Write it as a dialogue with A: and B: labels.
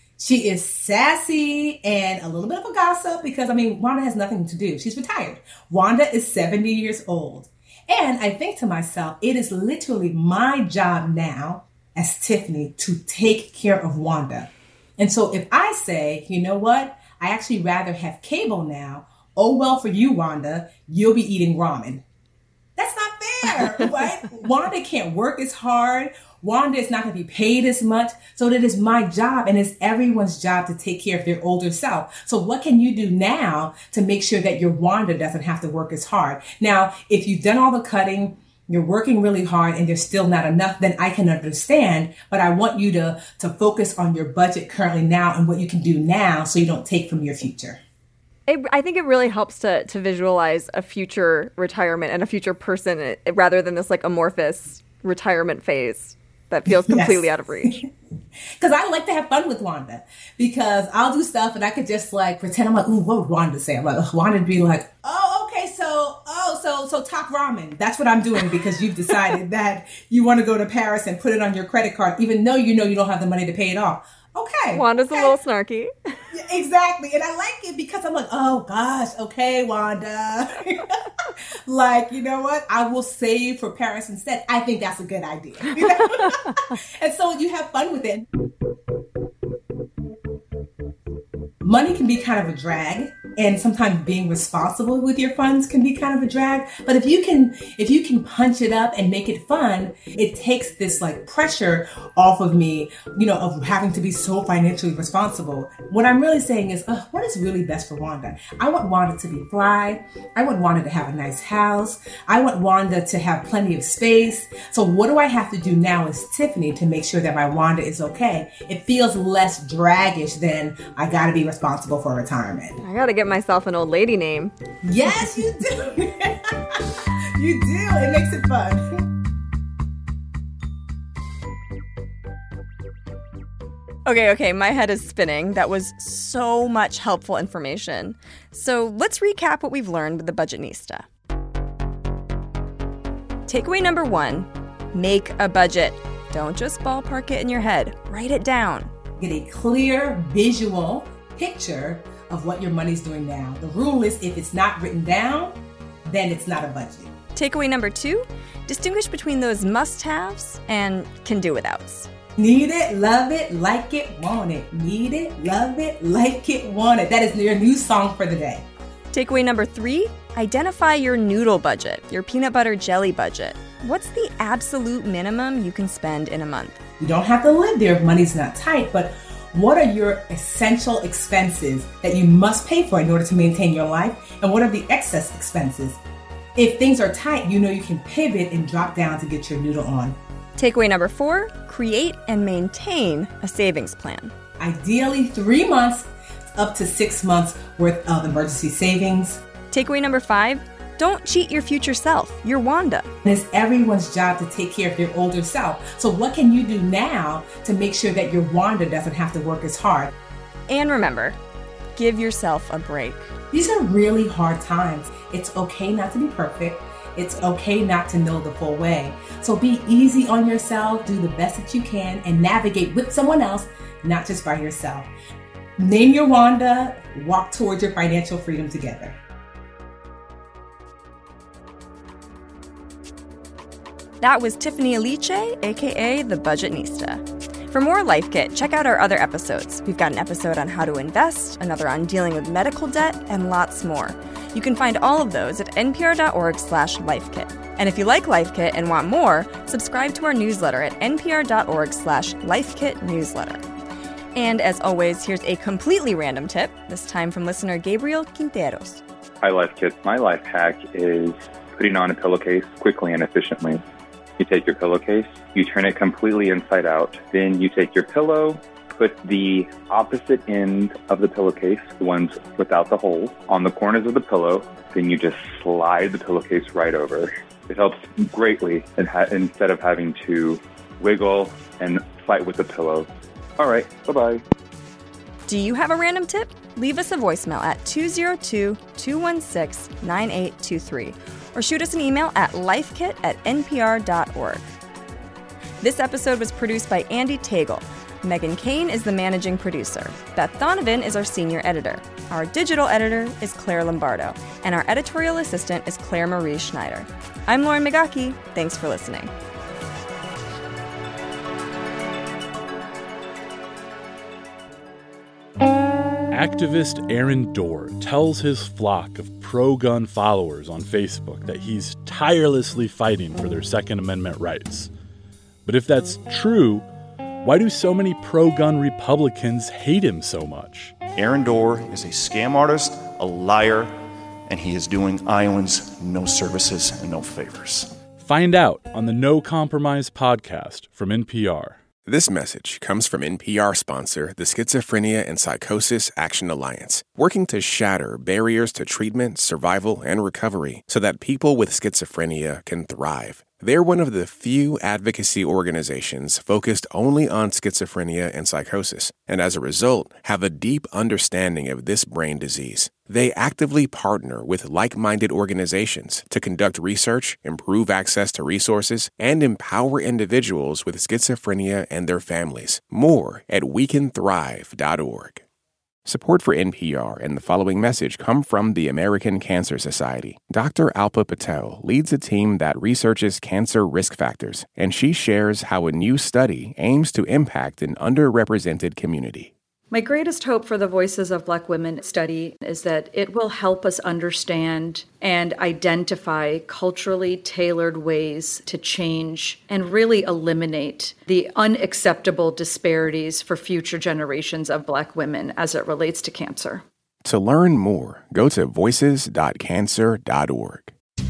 A: She is sassy and a little bit of a gossip because I mean, Wanda has nothing to do. She's retired. Wanda is 70 years old. And I think to myself, it is literally my job now as Tiffany to take care of Wanda. And so if I say, you know what, I actually rather have cable now oh well for you, Wanda, you'll be eating ramen. That's not fair, right? Wanda can't work as hard. Wanda is not going to be paid as much. So it is my job and it's everyone's job to take care of their older self. So what can you do now to make sure that your Wanda doesn't have to work as hard? Now, if you've done all the cutting, you're working really hard and there's still not enough, then I can understand. But I want you to, to focus on your budget currently now and what you can do now so you don't take from your future.
B: It, I think it really helps to to visualize a future retirement and a future person eh, rather than this like amorphous retirement phase that feels completely yes. out of reach.
A: Because I like to have fun with Wanda because I'll do stuff and I could just like pretend I'm like, ooh, what would Wanda say? I'm like, Wanda would be like, oh, okay, so, oh, so, so top ramen. That's what I'm doing because you've decided that you want to go to Paris and put it on your credit card, even though you know you don't have the money to pay it off. Okay.
B: Wanda's
A: okay.
B: a little snarky.
A: Yeah, exactly. And I like it because I'm like, oh gosh, okay, Wanda. like, you know what? I will save for Paris instead. I think that's a good idea. You know? and so you have fun with it. Money can be kind of a drag and sometimes being responsible with your funds can be kind of a drag. But if you can if you can punch it up and make it fun it takes this like pressure off of me you know of having to be so financially responsible. What i'm really saying is uh, what is really best for wanda? I want wanda to be fly. I want wanda to have a nice house. I want wanda to have plenty of space. So what do i have to do now as tiffany to make sure that my wanda is okay. It feels less draggish than i gotta be responsible for retirement.
B: I gotta get get myself an old lady name.
A: Yes, you do. you do. It makes it fun.
B: Okay, okay, my head is spinning. That was so much helpful information. So let's recap what we've learned with the Budgetnista. Takeaway number one make a budget. Don't just ballpark it in your head, write it down.
A: Get a clear visual picture of what your money's doing now. The rule is if it's not written down, then it's not a budget.
B: Takeaway number two distinguish between those must haves and can do withouts.
A: Need it, love it, like it, want it. Need it, love it, like it, want it. That is your new song for the day.
B: Takeaway number three identify your noodle budget, your peanut butter jelly budget. What's the absolute minimum you can spend in a month?
A: You don't have to live there if money's not tight, but what are your essential expenses that you must pay for in order to maintain your life? And what are the excess expenses? If things are tight, you know you can pivot and drop down to get your noodle on.
B: Takeaway number four create and maintain a savings plan.
A: Ideally, three months up to six months worth of emergency savings.
B: Takeaway number five Don't cheat your future self. You're Wanda.
A: It's everyone's job to take care of their older self. So, what can you do now to make sure that your Wanda doesn't have to work as hard?
B: And remember, give yourself a break.
A: These are really hard times. It's okay not to be perfect. It's okay not to know the full way. So be easy on yourself, do the best that you can, and navigate with someone else, not just by yourself. Name your Wanda, walk towards your financial freedom together.
B: That was Tiffany Aliche, aka the Budgetnista. For more Life Kit, check out our other episodes. We've got an episode on how to invest, another on dealing with medical debt, and lots more. You can find all of those at npr.org slash lifekit. And if you like Life Kit and want more, subscribe to our newsletter at npr.org slash lifekitnewsletter. And as always, here's a completely random tip, this time from listener Gabriel Quinteros.
C: Hi, Life Kit. My life hack is putting on a pillowcase quickly and efficiently. You take your pillowcase, you turn it completely inside out. Then you take your pillow, put the opposite end of the pillowcase, the ones without the holes, on the corners of the pillow. Then you just slide the pillowcase right over. It helps greatly instead of having to wiggle and fight with the pillow. All right, bye bye.
B: Do you have a random tip? Leave us a voicemail at 202 216 9823 or shoot us an email at lifekit at npr.org. This episode was produced by Andee Tagle. Meghan Keane is the managing producer. Beth Donovan is our senior editor. Our digital editor is Claire Lombardo. And our editorial assistant is Clare Marie Schneider. I'm Lauren Migaki. Thanks for listening.
D: Activist Aaron Dorr tells his flock of pro gun followers on Facebook that he's tirelessly fighting for their Second Amendment rights. But if that's true, why do so many pro gun Republicans hate him so much?
E: Aaron Dorr is a scam artist, a liar, and he is doing Iowans no services and no favors.
D: Find out on the No Compromise podcast from NPR.
F: This message comes from NPR sponsor, the Schizophrenia and Psychosis Action Alliance, working to shatter barriers to treatment, survival, and recovery so that people with schizophrenia can thrive. They're one of the few advocacy organizations focused only on schizophrenia and psychosis, and as a result, have a deep understanding of this brain disease. They actively partner with like minded organizations to conduct research, improve access to resources, and empower individuals with schizophrenia and their families. More at wecanthrive.org. Support for NPR and the following message come from the American Cancer Society. Dr. Alpa Patel leads a team that researches cancer risk factors, and she shares how a new study aims to impact an underrepresented community.
G: My greatest hope for the Voices of Black Women study is that it will help us understand and identify culturally tailored ways to change and really eliminate the unacceptable disparities for future generations of Black women as it relates to cancer.
F: To learn more, go to voices.cancer.org.